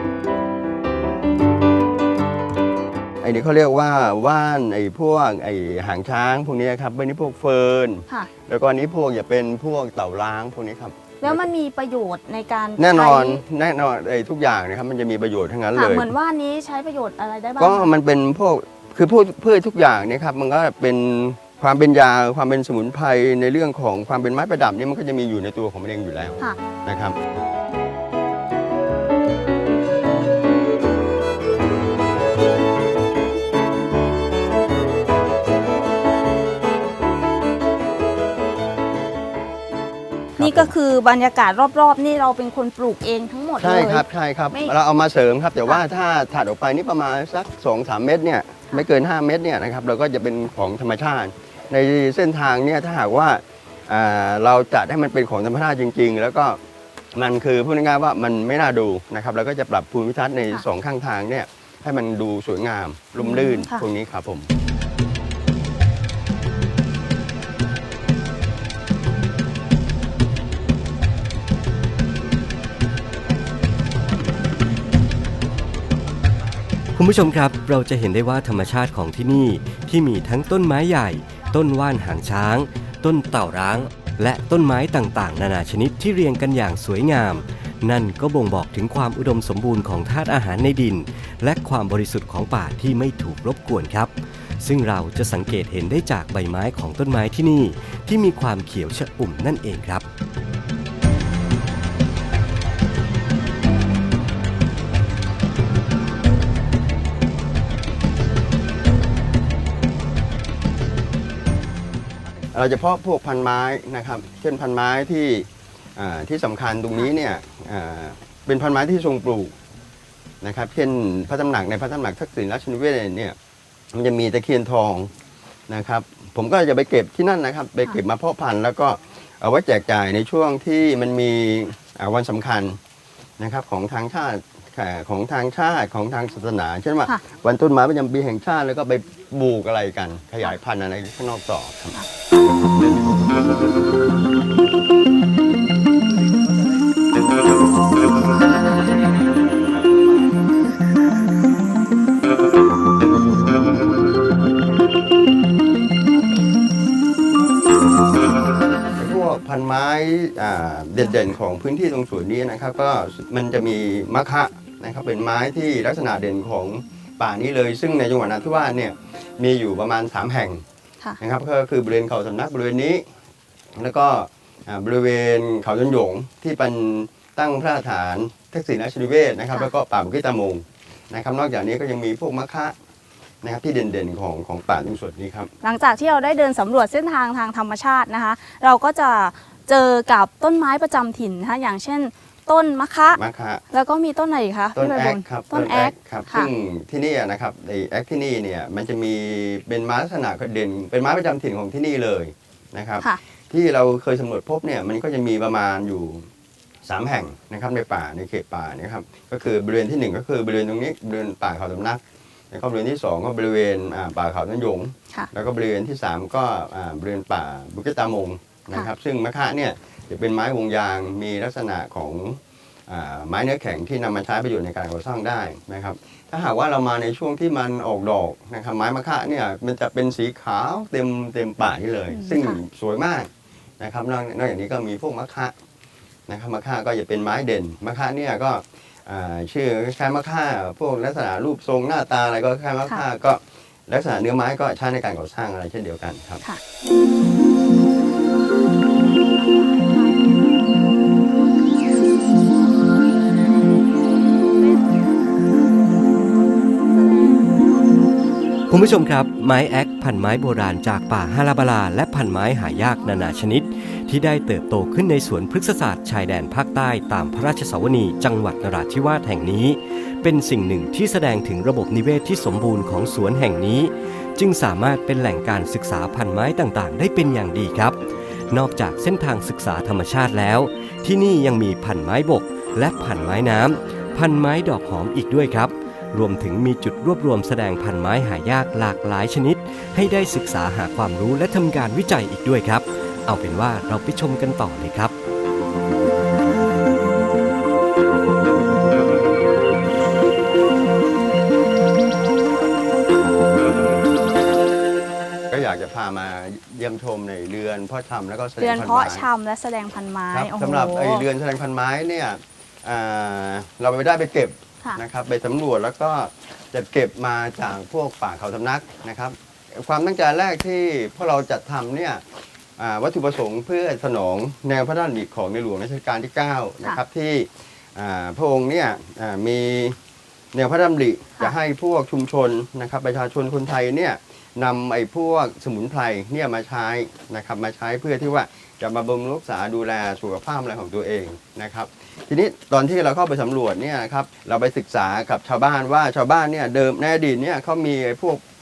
ไอ้นี่เขาเรียกว่าว่านไอ้พวกไอ้หางช้างพวกนี้ครับเป็นนี่พวกเฟิร์นค่ะ แล้วก็อันนี้พวกอย่าเป็นพวกเต่าล้างพวกนี้ครับ แล้วมันมีประโยชน์ในการแน่นอนใช้แน่นอนไอ้ทุกอย่างนะครับมันจะมีประโยชน์ทั้งนั้นค่ะเลย เหมือนว่านี้ใช้ประโยชน์อะไรได้บ้างก็คะมันเป็นพวกคือพืชพืชทุกอย่างเนี่ยครับมันก็เป็นความเป็นยาความเป็นสมุนไพรในเรื่องของความเป็นไม้ประดับเนี่ยมันก็จะมีอยู่ในตัวของมันเองอยู่แล้วค่ะ นะครับ ก็คือบรรยากาศรอบๆ นี่เราเป็นคนปลูกเองทั้งหมดเลย ใช่ครับใช่ครับ ไม่ เราเอามาเสริมครับ แต่ว่าถ้าถัดออกไปนี่ประมาณสัก2อสเมตรเนี่ยไม่เกิน 5 เมตรเนี่ยนะครับเราก็จะเป็นของธรรมชาติ ในเส้นทางเนี่ยถ้าหากว่าอ่าเราจัดให้มันเป็นของธรรมชาติจริง ๆ แล้วก็มันคือพูดง่ายๆว่ามันไม่น่าดูนะครับเราก็จะปรับภูมิทัศน์ในสองข้างทางเนี่ยให้มันดูสวยงามลุ่มลื่นพวกนี้ครับผม คุณผู้ชมครับเราจะเห็นได้ว่าธรรมชาติของที่นี่ที่มีทั้งต้นไม้ใหญ่ ต้นว่านหางช้าง ต้นเต่าร้าง และต้นไม้ต่างๆ นานาชนิดที่เรียงกันอย่างสวยงาม นั่นก็บ่งบอกถึงความอุดมสมบูรณ์ของธาตุอาหารในดิน และความบริสุทธิ์ของป่าที่ไม่ถูกรบกวนครับ ซึ่งเราจะสังเกตเห็นได้จากใบไม้ของต้นไม้ที่นี่ ที่มีความเขียวชอุ่มนั่นเองครับ เราจะเพาะพวกพันไม้นะครับ เช่นพันไม้ที่ที่สำคัญตรงนี้เนี่ยเป็นพันไม้ที่ทรงปลูกนะครับเช่นพระตำหนักในพระตำหนักทักษิณราชนิเวศน์เนี่ยมันจะมีตะเคียนทองนะครับ ผมก็จะไปเก็บที่นั่นนะครับ ไปเก็บมาเพาะพันธุ์แล้วก็เอาไว้แจกจ่ายในช่วงที่มันมีวันสำคัญนะครับของทางชาติอ่า ของทางชาติของทางศาสนาเช่นว่าค่ะวันต้นไม้ประจำปีแห่งชาติแล้วก็ไปปลูกอะไรกัน ขยายพันธุ์อะไรข้างนอกต่อครับพวกพันไม้อ่าเด่นๆของพื้นที่ตรงส่วนนี้นะครับ ก็มันจะมีมะคะ นะครับเป็นไม้ที่ลักษณะเด่นของป่านี้เลย ซึ่งในจังหวัดนราธิวาสเนี่ยมีอยู่ประมาณ 3 แห่งค่ะนะครับก็คือบริเวณเขาสำนักบริเวณนี้ แล้วก็อ่าบริเวณเขายนหยงที่เป็นตั้งพระฐานทักษิณราชนิเวศนะครับค่ะแล้วก็ป่าบุกิตามงนะครับ นอกจากนี้ก็ยังมีพวกมะคะนะครับที่เด่นๆของของป่าตรงส่วนนี้ครับ หลังจากที่เราได้เดินสำรวจเส้นทางทางธรรมชาตินะคะ เราก็จะเจอกับต้นไม้ประจำถิ่นนะคะอย่างเช่น ต้นมะคะมะคะแล้วก็มีต้นอะไรอีกคะต้นพี่ใบแอบุคญครับต้นแอคครับค่ะซึ่งที่นี่นะครับไอแอคที่นี่เนี่ยมันจะมีเป็นไม้ลักษณะเด่นเป็นไม้ประจำถิ่นของที่นี่เลยนะครับค่ะที่เราเคยสำรวจพบเนี่ยมันก็จะมีประมาณอยู่3แห่งนะครับในป่าในเขตป่านะครับก็คือบริเวณที่ 1 ก็คือบริเวณตรงนี้บริเวณป่าเขาสำนักแล้วก็บริเวณที่ 2 ก็บริเวณอ่าป่าเขาต้นยงค่ะแล้วก็บริเวณที่ 3 ก็อ่าบริเวณป่าบุกิตามงนะครับ ซึ่งมะคะเนี่ย จะเป็นไม้วงยางมีลักษณะของอ่าไม้เนื้อแข็งที่นำมาใช้ประโยชน์ในการก่อสร้างได้นะครับ ถ้าหากว่าเรามาในช่วงที่มันออกดอกนะครับไม้มะคะเนี่ยมันจะเป็นสีขาวเต็มเต็มป่านี่เลยอืมซึ่งค่ะสวยมากนะครับนอกนอกจากนี้ก็มีพวกมะคะนะครับมะคะก็จะเป็นไม้เด่นมะคะเนี่ยก็อ่าชื่อคล้ายๆมะคะพวกลักษณะรูปทรงหน้าตาอะไรก็คล้ายมะคะก็ลักษณะเนื้อไม้ก็ใช้ในการก่อสร้างอะไรเช่นเดียวกันครับ คุณผู้ชมครับไม้แอคพันไม้โบราณจากป่าฮาราบาลา และพันไม้หายากนานาชนิด ที่ได้เติบโตขึ้นในสวนพฤกษศาสตร์ชายแดนภาคใต้ตามพระราชสวนี จังหวัดนราธิวาสแห่งนี้ เป็นสิ่งหนึ่งที่แสดงถึงระบบนิเวศที่สมบูรณ์ของสวนแห่งนี้ จึงสามารถเป็นแหล่งการศึกษาพันไม้ต่างๆ ได้เป็นอย่างดีครับ นอกจากเส้นทางศึกษาธรรมชาติแล้ว ที่นี่ยังมีพันไม้บก และพันไม้น้ำพันไม้ดอกหอมอีกด้วยครับ รวมถึงมีจุดรวบรวมแสดงพันไม้หายากหลากหลายชนิด ให้ได้ศึกษาหาความรู้และทำการวิจัยอีกด้วยครับ เอาเป็นว่าเราไปชมกันต่อเลยครับก็อยากจะพามาเยี่ยมชมในเรือนเพาะชำแล้วก็แสดงเรือนพันเพาะไม้ ชำและแสดงพันไม้ครับโอ้โห สำหรับไอเรือนแสดงพันไม้เนี่ยอ่าเราไปได้ไปเก็บ ค่ะ นะครับไปสำรวจแล้วก็จะเก็บมาจากพวกป่าเขาสำนักนะครับ ความตั้งใจแรกที่พวกเราจัดทำเนี่ยอ่าวัตถุประสงค์เพื่อสนองแนวพระราชดำริของในหลวงรัชกาลที่9นะครับที่อ่าพระองค์เนี่ยอ่ามีแนวพระราชดำริค่ะจะให้พวกชุมชนนะครับประชาชนคนไทยเนี่ยนำไอ้พวกสมุนไพรเนี่ยมาใช้นะครับมาใช้เพื่อที่ว่าจะมาบำรุงรักษาดูแลสุขภาพอะไรของตัวเองนะครับ ทีนี้ตอนที่เราเข้าไปสำรวจเนี่ยนะครับเราไปศึกษากับชาวบ้านว่าชาวบ้านเนี่ยเดิมในอดีตเนี่ยเขามีไอ้พวก